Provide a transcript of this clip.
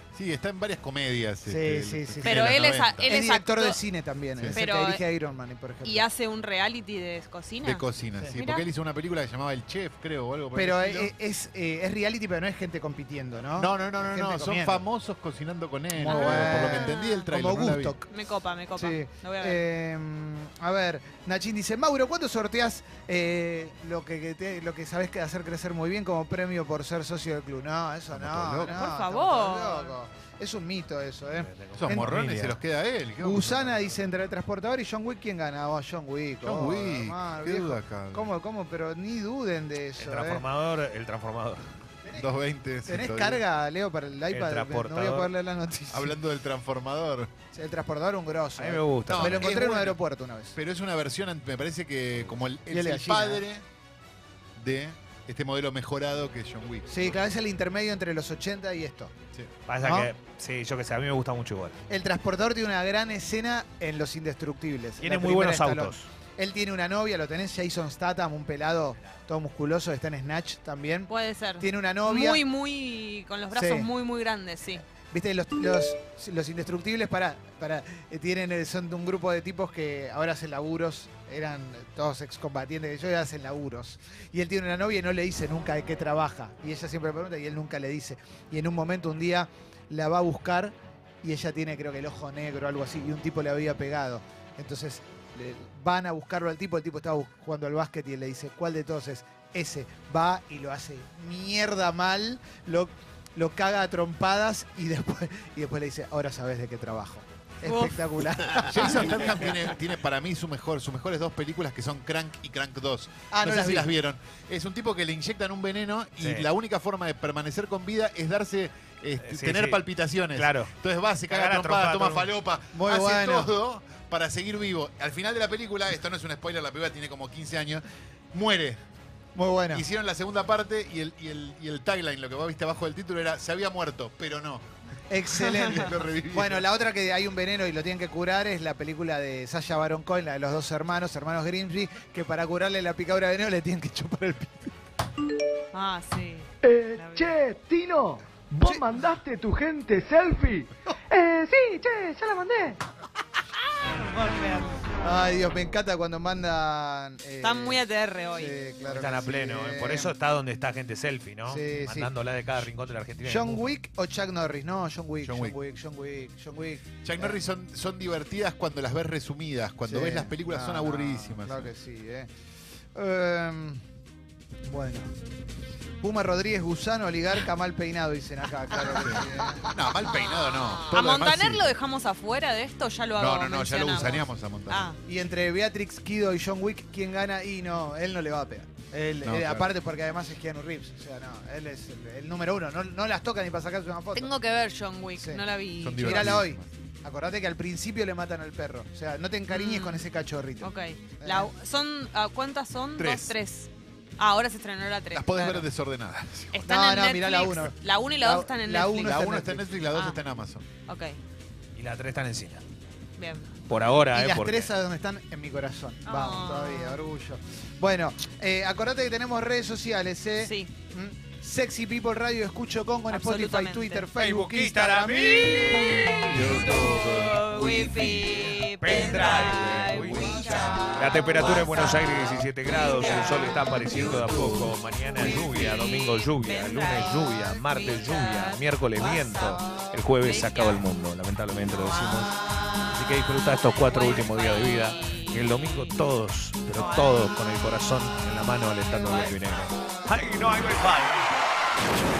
Sí, está en varias comedias. Sí, este, sí, sí, sí. de Pero los él es a- 90. él es director actor- de cine también, Sí. es Pero, eh, el que dirige Iron Man, por ejemplo. Y hace un reality de cocina. De cocina, sí. Mirá. Porque él hizo una película que se llamaba El Chef, creo, o algo por el pero estilo. eh, es, eh, es reality, pero no es gente compitiendo, ¿no? No, no, no, no, gente no, Son comiendo. famosos cocinando con él. Muy creo, bueno. Por lo que entendí del trailer. Como no la vi. Gusto. me copa, me copa. Sí. Lo voy a ver. Eh, a ver, Nachín dice, Mauro, ¿cuándo sorteás eh, lo que, que te- lo que sabés que hacer crecer muy bien como premio por ser socio del club? No, eso Estamos no, todos locos. no, Por estamos favor. todos locos. Es un mito eso, ¿eh? Esos En- morrones se los queda a él. ¿qué vamos a Gusana hacer? dice, entre el transportador y John Wick, ¿quién gana? Oh, John Wick. John oh, Wick, hermano, qué viejo. duda acá. ¿Cómo, cómo? Pero ni duden de El eso, ¿eh? transformador, el transformador. 220. ¿Tenés 110. carga, Leo, para el iPad? No voy a transportador. poder leer la noticia. Hablando del transformador. El transpordador un grosso. A mí me eh. gusta. No, Me lo es encontré en un bueno. aeropuerto una vez. Pero es una versión, ant- me parece que como el, Piel es de el gallina. padre de este modelo mejorado que es John Wick. Sí, claro, es el intermedio entre los 80 y esto. Pasa ¿No? que, sí, yo que sé, a mí me gusta mucho igual. El transportador tiene una gran escena en Los Indestructibles. Tiene La muy primera buenos de Stallone. autos. Él tiene una novia, lo tenés, Jason Statham, un pelado todo musculoso, está en Snatch también. Puede ser. Eh, Tiene una novia. Muy, muy. Con los brazos Sí. muy, muy grandes, sí. Viste, los, los, los indestructibles para, para, tienen, eh, son de un grupo de tipos que ahora hacen laburos, eran todos excombatientes que yo y ahora hacen laburos. Y él tiene una novia y no le dice nunca de qué trabaja. Y ella siempre le pregunta y él nunca le dice. Y en un momento, un día, la va a buscar y ella tiene creo que el ojo negro o algo así, y un tipo le había pegado. Entonces le- van a buscarlo al tipo, el tipo estaba bu- jugando al básquet y él le dice, ¿cuál de todos es? Ese va y lo hace mierda mal, lo, lo caga a trompadas y después, y después le dice, ahora sabes de qué trabajo. Uf. Espectacular. Jason Statham tiene, tiene para mí su mejor, sus mejores dos películas que son Crank y Crank 2. Ah, no, no sé las si vi. las vieron. Es un tipo que le inyectan un veneno y Sí. la única forma de permanecer con vida es darse este, Eh, sí, tener sí. palpitaciones. Claro. Entonces va, se caga Cagar a la trompada, trompada toma a todo el falopa, Muy hace bueno. todo para seguir vivo. Al final de la película, esto no es un spoiler, la película tiene como 15 años, muere. Muy buena. Hicieron la segunda parte y el, y el, y el tagline, lo que vos viste abajo del título era se había muerto, pero no. Excelente. Lo revivieron. Bueno, la otra que hay un veneno y lo tienen que curar es la película de Sasha Baron Cohen, la de los dos hermanos, hermanos Grimsby, que para curarle la picadura de veneno le tienen que chupar el pito. Ah, sí. Eh, La vi. che, Tino, ¿vos mandaste tu gente selfie? Eh, sí, che, ya la mandé. Ay, Dios, me encanta cuando mandan. eh, Están muy ATR hoy. sí, claro Están que a sí. pleno, ¿eh? por eso está donde está gente selfie, ¿no? Sí, sí. Mandándola de cada rincón de la Argentina. y del John mundo. Wick o Chuck Norris. No, John Wick, John John, Wick. Wick. John Wick, John Wick. Jack Norris son, son divertidas cuando las ves resumidas, cuando Sí. ves las películas No, son no, aburridísimas. claro que sí, eh. Em, bueno. Puma Rodríguez, gusano, oligarca, mal peinado, dicen acá, claro que sí, eh. No, mal peinado no. Todo ¿A lo demás, Montaner sí. lo dejamos afuera de esto? Ya lo hago. No, no, no, ya lo mencionamos. gusaneamos a Montaner. Ah, Y entre Beatrix Kido y John Wick, ¿quién gana? Y no, él no le va a pegar. Él, No, eh, claro. Aparte porque además es Keanu Reeves. O sea, no, él es el, el número uno. No, no las toca ni para sacarse una foto. tengo que ver John Wick, Sí. no la vi. Son Mirala divertidas. hoy. Acordate que al principio le matan al perro. O sea, no te encariñes Mm. con ese cachorrito. Ok. La- son, ah, ¿Cuántas son? Tres. Dos, tres. Ah, ahora se estrenó la tres. Las podés claro. ver desordenadas. Están No, en no, Netflix. mirá la uno. La 1 y la La- 2 están en la Netflix. uno La en uno está en Netflix. Netflix, la dos Ah. está en Amazon. Ok, Y la tres están en cine. bien. Por ahora, Y ¿eh? las porque- tres a donde están en mi corazón. Vamos, Ah. todavía, orgullo. Bueno, eh, acordate que tenemos redes sociales, ¿eh? Sí. Mm. Sexy People Radio Escucho con con Spotify, Absolutamente. Twitter, Facebook, Facebook, Instagram, Instagram. YouTube, Wifi, pendrive, wincha. La temperatura en Buenos Aires 17 grados, el sol está apareciendo de a poco. Mañana lluvia, domingo lluvia, lunes lluvia, martes lluvia, miércoles viento. El jueves se acaba el mundo, lamentablemente lo decimos. Así que disfruta estos cuatro últimos días de vida. Y el domingo todos, pero todos con el corazón en la mano alentando al blanco y negro. ¡Ay, no hay wifi!